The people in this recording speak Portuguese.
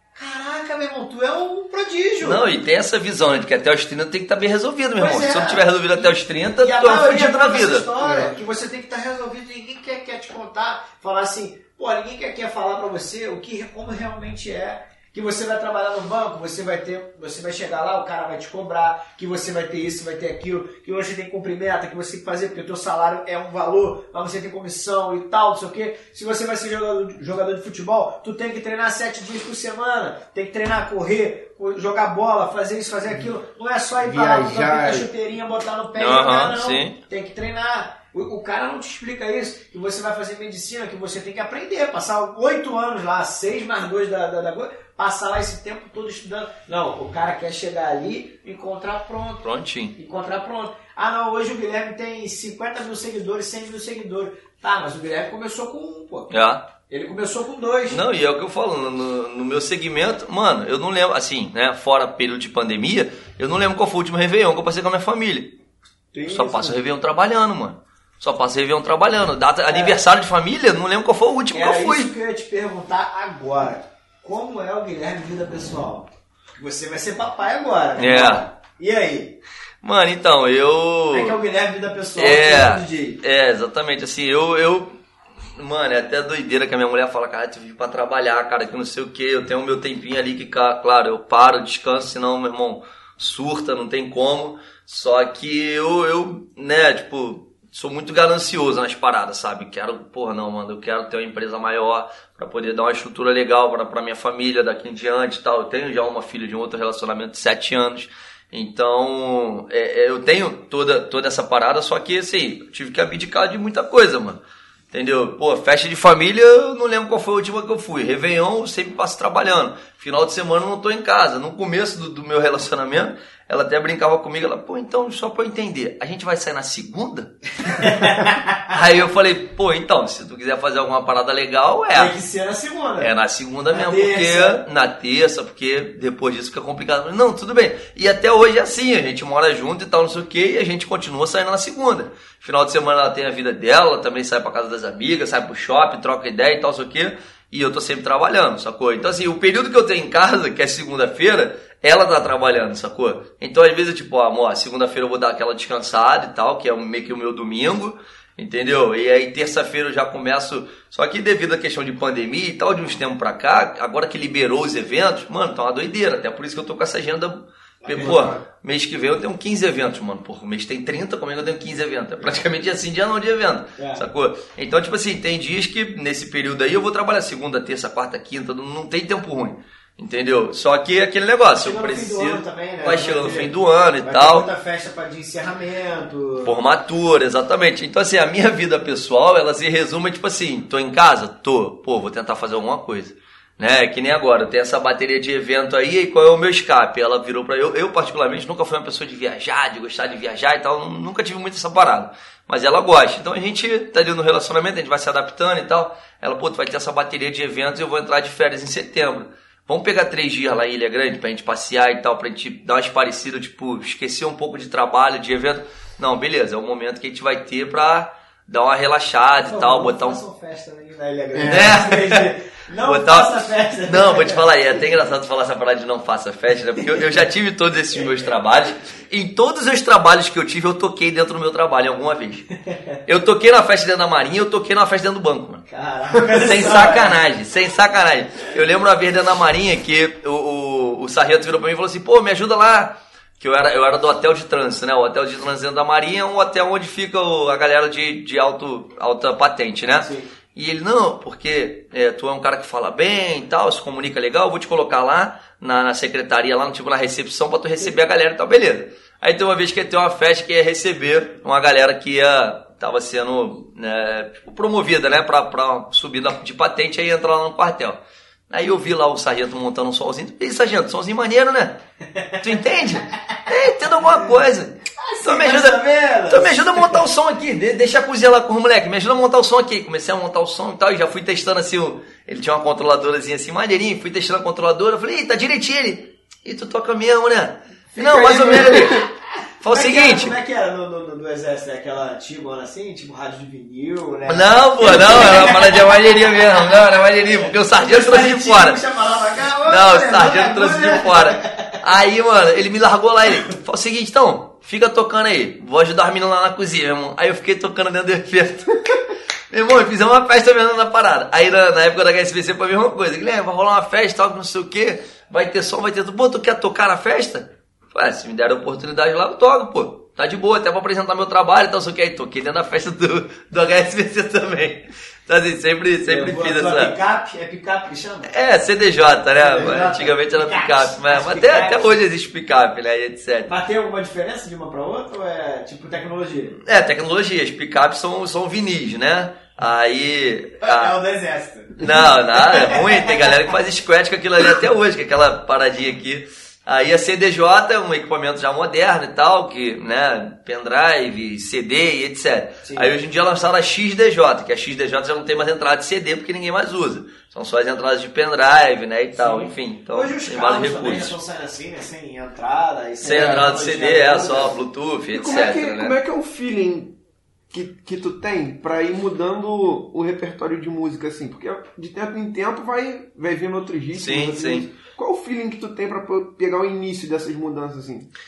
Caraca, meu irmão, tu é um prodígio. Não, e tem essa visão né, de que até os 30 tem que estar bem resolvido, meu Pois irmão. é. Se não tiver resolvido até os 30, E tu é maioria fudido na vida. história, É. que você tem que estar resolvido, ninguém quer, quer te contar, falar assim, pô, ninguém quer, quer falar pra você o que como realmente é. Que você vai trabalhar no banco, você vai ter, você vai chegar lá, o cara vai te cobrar, que você vai ter isso, vai ter aquilo, que hoje tem que cumprir meta, que você tem que fazer, porque o teu salário é um valor, mas você tem comissão e tal, não sei o quê. Se você vai ser jogador, jogador de futebol, tu tem que treinar sete dias por semana, tem que treinar, correr, jogar bola, fazer isso, fazer aquilo. Não é só ir pra lá, a chuteirinha, botar no pé e Aham, jogar, não. sim. Tem que treinar. O, o cara não te explica isso, que você vai fazer medicina, que você tem que aprender, passar oito anos lá, seis mais dois da, da, da coisa, passar lá esse tempo todo estudando. Não, o cara quer chegar ali encontrar pronto. Prontinho. Encontrar pronto. Ah não, hoje o Guilherme tem 50 mil seguidores, 100 mil seguidores. Tá, mas o Guilherme começou com um, pô. É. Ele começou com dois. Não, e é o que eu falo, no, no- no meu segmento, mano, eu não lembro, assim, né, fora período de pandemia, eu não lembro qual foi o último Réveillon que eu passei com a minha família. Tem Só isso, passo o né? Réveillon trabalhando, mano. Só passo o Réveillon trabalhando. Data, Aniversário de família, não lembro qual foi o último que eu fui. isso que eu ia te perguntar agora. Como é o Guilherme vida pessoal? Você vai ser papai agora. né? É. E aí? Mano, então, eu. Como é que é o Guilherme vida pessoal? É, DJ? é, exatamente. Assim, eu, eu. Mano, é até doideira que a minha mulher fala, cara, tu vive pra trabalhar, cara, que não sei o que. Eu tenho o meu tempinho ali que, claro, eu paro, descanso, senão, meu irmão, surta, não tem como. Só que eu, eu, né, tipo, sou muito ganancioso nas paradas, sabe? Quero, porra, não, mano, eu quero ter uma empresa maior pra poder dar uma estrutura legal pra minha família daqui em diante e tal. Eu tenho já uma filha de um outro relacionamento de sete anos. Então, é, é, eu tenho toda, toda essa parada, só que assim, tive que abdicar de muita coisa, mano. Entendeu? Pô, festa de família, eu não lembro qual foi a última que eu fui. Réveillon, eu sempre passo trabalhando. Final de semana eu não tô em casa. No começo do, do meu relacionamento, ela até brincava comigo, ela, pô, então, só pra eu entender, a gente vai sair na segunda? Aí eu falei, pô, então, se tu quiser fazer alguma parada legal, é. Tem que ser na segunda. É na segunda Na mesmo, terça. porque na terça, porque depois disso fica complicado. Falei, Não, tudo bem. E até hoje é assim, a gente mora junto e tal, não sei o que, e a gente continua saindo na segunda. Final de semana ela tem a vida dela, também sai pra casa das amigas, sai pro shopping, troca ideia e tal, não sei o que. E eu tô sempre trabalhando, sacou? Então assim, o período que eu tenho em casa, que é segunda-feira, ela tá trabalhando, sacou? Então às vezes eu tipo, ó, amor, segunda-feira eu vou dar aquela descansada e tal, que é meio que o meu domingo. Entendeu? E aí terça-feira eu já começo. Só que devido à questão de pandemia e tal, de uns tempos pra cá, agora que liberou os eventos, mano, tá uma doideira. Até por isso que eu tô com essa agenda. Pô, mês que vem eu tenho 15 eventos, mano. O mês tem 30, como é que eu tenho 15 eventos? É praticamente assim, dia não de evento. É. Sacou? Então, tipo assim, tem dias que nesse período aí eu vou trabalhar segunda, terça, quarta, quinta, não tem tempo ruim. Entendeu? Só que aquele negócio, eu no fim do preciso. ano também, né? Vai chegando no fim do ano e vai tal. Muita festa pra, de encerramento. Formatura, exatamente. Então, assim, a minha vida pessoal, ela se resume, tipo assim, tô em casa? Tô. Pô, vou tentar fazer alguma coisa. Né? Que nem agora, tenho essa bateria de evento aí, e qual é o meu escape? Ela virou pra eu, eu particularmente nunca fui uma pessoa de viajar, de gostar de viajar e tal, nunca tive muito essa parada. Mas ela gosta. Então a gente tá ali no relacionamento, a gente vai se adaptando e tal. Ela, pô, tu vai ter essa bateria de eventos e eu vou entrar de férias em setembro. Vamos pegar três dias lá em Ilha Grande pra gente passear e tal, pra gente dar umas parecidas, tipo, esquecer um pouco de trabalho, de evento. Não, beleza, é o momento que a gente vai ter pra dar uma relaxada e tal, botar um. Festa né, na Ilha Grande. É. Não Botar- faça festa. Não, vou te falar aí, é até engraçado falar essa parada de não faça festa, né? Porque eu, eu já tive todos esses meus trabalhos. Em todos os trabalhos que eu tive, eu toquei dentro do meu trabalho alguma vez. Eu toquei na festa dentro da Marinha, eu toquei na festa dentro do banco, mano. Caraca. Sem sacanagem, sem sacanagem. Eu lembro uma vez dentro da Marinha que o, o, o sargento virou pra mim e falou assim, pô, me ajuda lá. Que eu era, eu era do hotel de trânsito, né? O hotel de trânsito dentro da Marinha é um hotel onde fica o- a galera de, de alto, alta patente, né? Sim. E ele, não, porque é, tu é um cara que fala bem e tal, se comunica legal, vou te colocar lá na, na secretaria, lá no tipo na recepção, pra tu receber a galera e tal, beleza. Aí tem uma vez que ia ter uma festa que ia receber uma galera que ia, tava sendo né, promovida, né, pra, pra subir de patente aí entrar lá no quartel. Aí eu vi lá o sargento montando um solzinho. Ei, sargento, solzinho maneiro, né? Tu entende? É, entendo alguma coisa. Então me ajuda, vendo? então me ajuda a montar o som aqui. De- deixa a cozinha lá com os moleques. Me ajuda a montar o som aqui. Comecei a montar o som e tal. E já fui testando assim. o- ele tinha uma controladorazinha assim, maneirinho. Fui testando a controladora. Eu falei, Ih, tá direitinho ele. E tu toca mesmo, né? Não, mais ou menos Fala o é seguinte. Como é que era no, no, no- exército? né? Aquela antigona assim, tipo rádio de vinil, né? Não, pô, não, era uma parada de maneirinha mesmo. Não, era maneirinha. Porque o sargento trouxe de fora. Não, o sargento trouxe de fora. Aí, mano, ele me largou lá ele. Falou o seguinte, então, fica tocando aí. Vou ajudar as meninas lá na cozinha, meu irmão. Aí eu fiquei tocando dentro do efeito. Meu irmão, fizemos uma festa mesmo na parada. Aí na, na época da HSBC foi a mesma coisa. Guilherme, vai rolar uma festa, tal, não sei o quê. Vai ter som, vai ter tudo. Pô, tu quer tocar na festa? Se me der a oportunidade lá, eu toco, pô. Tá de boa, até pra apresentar meu trabalho e tal, só que aí toquei dentro da festa do, do HSBC também. Então assim, sempre, sempre a fiz essa... picape? É picape que chama? É, CDJ, né? CDJ, Antigamente era picape. picape, mas, As mas até, até hoje existe picape, né? E etc. Mas tem alguma diferença de uma pra outra ou é tipo tecnologia? É, tecnologias, picapes são, são vinis, né? Aí. É a- o do exército. Não, nada, é ruim. Tem galera que faz squat com aquilo ali até hoje, com aquela paradinha aqui. Aí a CDJ é um equipamento já moderno e tal, que, né, pendrive, CD e etc. Sim. Aí hoje em dia lançaram a XDJ, que a XDJ já não tem mais entrada de CD porque ninguém mais usa. São só as entradas de pendrive, né, e tal, Sim. enfim. Então Hoje os tem carros vários também já recursos. estão saindo assim, né? Sem entrada. E Sem entrada de CD, é tecnologia só. Bluetooth, E etc. como é, que, né? como é que é o feeling que, que tu tem pra ir mudando o repertório de música assim? Porque de tempo em tempo vai, vai vindo outros ritmos. Sim, outros sim. ritmos. Qual o feeling que tu tem pra po- pegar o início dessas mudanças assim?